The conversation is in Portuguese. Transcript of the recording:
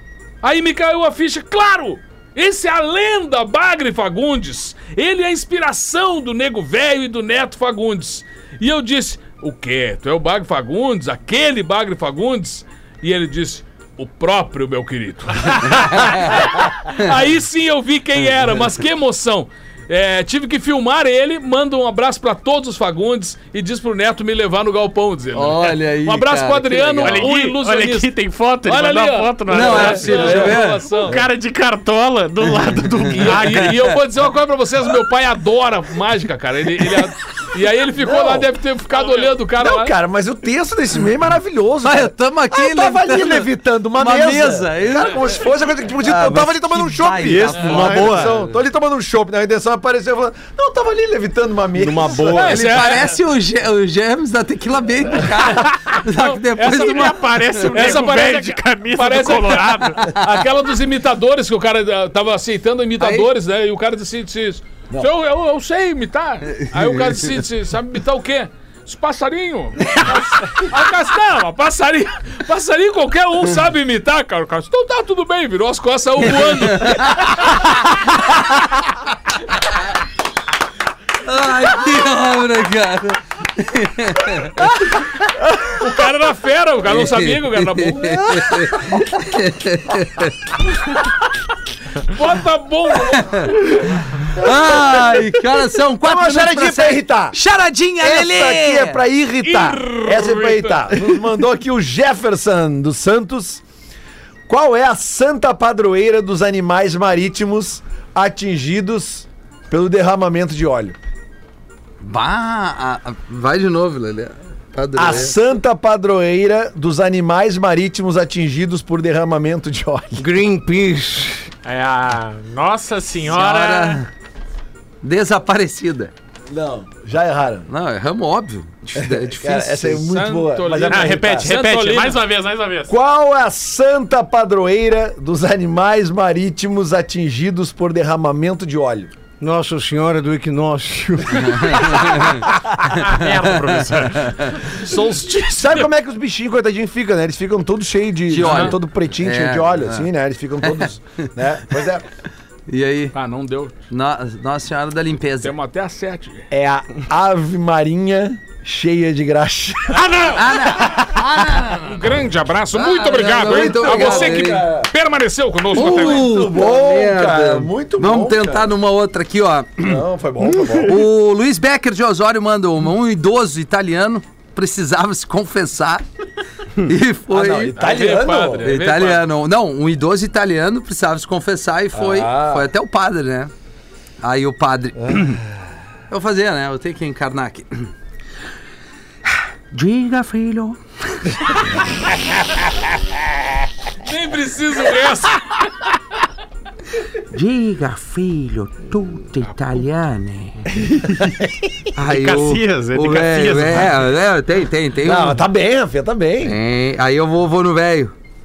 Aí me caiu a ficha, claro! Esse é a lenda Bagre Fagundes. Ele é a inspiração do Nego Velho e do Neto Fagundes. E eu disse: O quê? Tu é o Bagre Fagundes? Aquele Bagre Fagundes? E ele disse: O próprio, meu querido. Aí sim eu vi quem era, mas que emoção. É, tive que filmar ele, manda um abraço pra todos os Fagundes e diz pro Neto me levar no galpão, diz ele. Olha aí, Um abraço cara, pro que Adriano, legal. Olha o aqui, olha ilusionista. aqui, tem foto, ele Olha mandou ali, a ó. foto. no Não, é WhatsApp. possível, deixa eu ver. Informação. Um cara de cartola do lado do E, bagre. Ah, e- e eu vou dizer uma coisa pra vocês, meu pai adora mágica, cara. Ele, ele a- e aí ele ficou Não. lá, deve ter ficado olhando o cara Não, lá. cara, mas o texto desse meio é maravilhoso. Mas cara. eu tamo aqui, Ah, eu tava ali levitando. levitando uma, Uma mesa. mesa, isso. Cara, como se fosse a coisa que tu podia. Ah, eu tava mas ali tomando um que chopp. baita, Isso, uma na boa. redenção. Tô ali tomando um chopp. Na redenção apareceu falando. Não, eu tava ali levitando uma mesa. Numa boa. Ah, Ele esse é- parece o, Ge o James da Tequila Baby, cara. Só que depois essa de Ele uma... aparece um Essa nego parece velho a- de camisa parece do a- Colorado. Aquela dos imitadores, que o cara ah, tava aceitando imitadores, né? E o cara disse, disse eu, eu, eu sei imitar. Aí o cara disse, disse, sabe imitar o quê? Os passarinho. Aí o cara disse, não, mas passarinho, passarinho qualquer um sabe imitar, cara. O cara disse, então tá tudo bem, virou as costas, saiu voando. Ai, que obra, cara. O cara era fera, o cara não sabia que o cara era bom. Bota bom. Ai, cara, são É quatro uma minutos pra charadinha pra sair. irritar. Charadinha, Lelê! Essa aqui é pra irritar. Essa é pra irritar. Nos mandou aqui o Jefferson dos Santos. Qual é a santa padroeira dos animais marítimos atingidos pelo derramamento de óleo? Bah, a- a- vai de novo, Lelê. Padre. É. A santa padroeira dos animais marítimos atingidos por derramamento de óleo. Greenpeace. É a Nossa Senhora. Desaparecida. Não, já erraram. Não, erramos, óbvio. Dif- É difícil. Cara, essa é muito Santo boa. mas é pra Lino. Ah, irritar. repete, Santa repete. Olina. Mais uma vez, mais uma vez. Qual é a santa padroeira dos animais marítimos atingidos por derramamento de óleo? Nossa Senhora do Equinócio. Merda, professor. Solstício. Sabe como é que os bichinhos, coitadinhos, ficam, né? Eles ficam todos cheios de, De óleo. Todo pretinho, É, cheio de óleo, é. assim, né? Eles ficam todos. né? Pois é. E aí? Ah, não deu. No- Nossa Senhora da Limpeza. Temos até a sete. É a ave marinha cheia de graxa. Ah, não! Um grande abraço, muito Ah, obrigado, não, hein? muito a obrigado, você que hein? Uh! permaneceu conosco até agora. Puta bom, cara, muito bom, Vamos tentar cara. numa outra aqui, ó. Não, foi bom, foi Hum. bom. O Luiz Becker de Osório manda uma. Um idoso italiano precisava se confessar. E foi. Ah, não, Aí, padre. é italiano. veio Italiano. Não, um idoso italiano precisava se confessar e foi, Ah. foi até o padre, né? Ah. Aí o padre. Eu vou fazer, né? Eu tenho que encarnar aqui. Diga, filho. Nem preciso dessa. Diga, filho, tudo Tá italiano. Aí Cassias, é de o velho, Cassias. é, é, tem, tem, tem. um- Não, tá bem, Rafinha, tá bem. Tem. Aí eu vou, vou no velho.